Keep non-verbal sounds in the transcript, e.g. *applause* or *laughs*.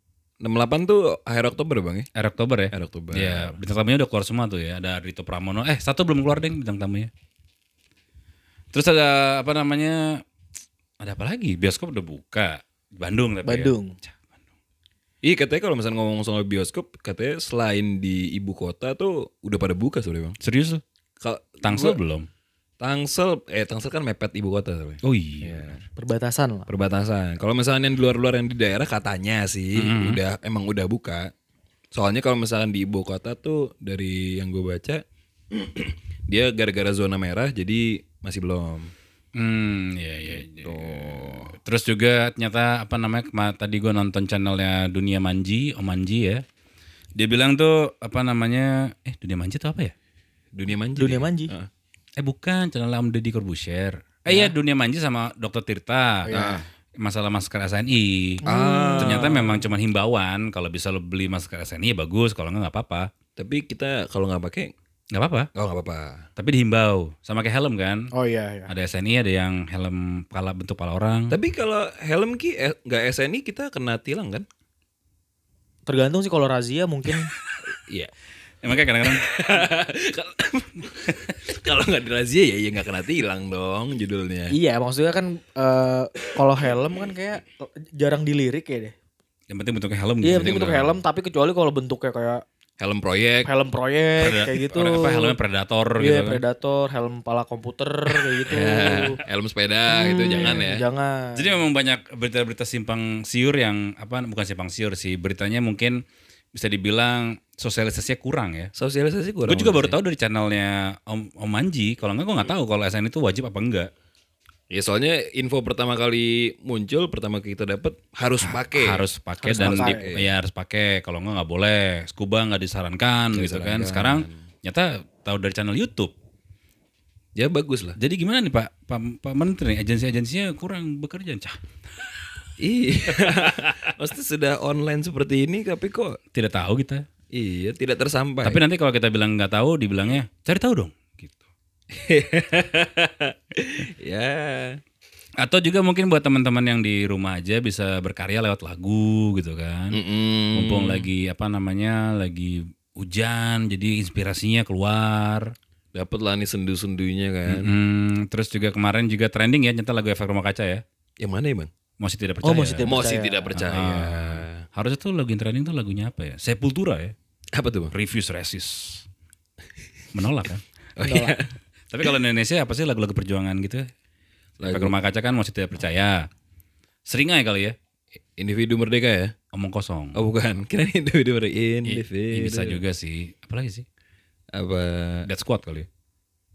68 tuh akhir Oktober bang ya? Air Oktober ya? Akhir Oktober. Iya, bintang tamunya udah keluar semua tuh ya. Ada Rito Pramono. Eh, satu belum keluar deh bintang tamunya. Terus ada apa namanya? Ada apa lagi? Bioskop udah buka. Bandung tapi Bandung. Ya. Iya katanya kalau misalnya ngomong soal bioskop, katanya selain di ibu kota tuh udah pada buka sebenarnya bang. Serius lu? Kalau Tangsel gua- belum? Tangsel, eh Tangsel kan mepet ibu kota sebenarnya. Oh iya. Perbatasan lah. Perbatasan. Kalau misalnya yang di luar-luar yang di daerah katanya sih udah emang udah buka. Soalnya kalau misalkan di ibu kota tuh dari yang gue baca *clears throat* dia gara-gara zona merah jadi masih belum. Hmm, iya iya. iya. Terus juga ternyata apa namanya? kema- Tadi gua nonton channelnya Dunia Manji, Om Manji ya. Dia bilang tuh apa namanya? Eh, Dunia Manji tuh apa ya? Dunia manja. dia. Dunia Manji. Iya. Heeh. Eh bukan, channel Om Deddy Corbusier. Eh iya, Dunia Manji sama Dokter Tirta. Masalah masker SNI. Ternyata memang cuma himbauan. Kalau bisa lo beli masker SNI ya bagus. Kalau nggak nggak apa-apa. Tapi kita kalau nggak pakai, Nggak apa-apa. oh nggak apa-apa. Tapi dihimbau. Sama kayak helm kan. Oh iya iya. Ada SNI, ada yang helm kepala bentuk kepala orang. Tapi kalau helm ki eh, nggak SNI kita kena tilang kan? Tergantung sih kalau razia mungkin. Iya. Emang kayak kadang-kadang. kalau nggak dirazia ya ya nggak kena tilang dong judulnya. iya, maksudnya kan eh, kalau helm kan kayak jarang dilirik ya deh. yang penting bentuknya helm. Iya, yang gitu. penting bentuk helm tapi kecuali kalau bentuknya kayak Helm proyek. helm proyek Ada- kayak gitu. ada Apa, helmnya predator Iya, gitu. kan. predator, helm kepala komputer kayak gitu. Hmm, Helm sepeda itu jangan ya. Jangan. Jadi memang banyak berita-berita simpang siur yang apa bukan simpang siur sih beritanya mungkin bisa dibilang sosialisasinya kurang ya. Sosialisasi Gue kurang. juga baru tahu dari channelnya Om, Om Manji. Kalau enggak gue nggak tahu kalau SN itu wajib apa enggak. Ya soalnya info pertama kali muncul, pertama kita dapat Ah, harus pakai. Harus pakai dan di, ya harus pakai. Kalau enggak nggak boleh. Scuba nggak disarankan gitu kan. Sekarang nyata tahu dari channel YouTube. Ya bagus lah. Jadi gimana nih Pak Pak, Pak Menteri? Agensi-agensinya kurang bekerja, cah. Iya. *laughs* Maksudnya sudah online seperti ini tapi kok Tidak tahu kita. iya tidak tersampaikan. Tapi nanti kalau kita bilang nggak tahu, dibilangnya cari tahu dong. Gitu. *laughs* ya. Atau juga mungkin buat teman-teman yang di rumah aja bisa berkarya lewat lagu gitu Hmm. kan. Mm-mm. Mumpung lagi apa namanya lagi hujan, jadi inspirasinya keluar. Dapat lah nih sendu-sendunya kan. Mm, terus juga kemarin juga trending ya nyata lagu efek rumah kaca ya. Yang mana ya bang? Masih tidak percaya. Masih Tidak Mosi percaya. tidak percaya. Ah. Harusnya tuh lagu yang trending tuh lagunya apa ya? Sepultura ya. Apa tuh bang? Refuse Resist. Menolak *laughs* kan. Oh, iya. Tapi kalau di Indonesia apa sih lagu-lagu perjuangan gitu? Lagu. Efek rumah kaca kan masih tidak percaya. Seringai kali ya. Individu merdeka ya? Omong kosong. Oh iya, bukan. *laughs* Kira individu merdeka. I- Individu. i- bisa juga sih. Apalagi sih? Apa? Dead Squad kali. ya?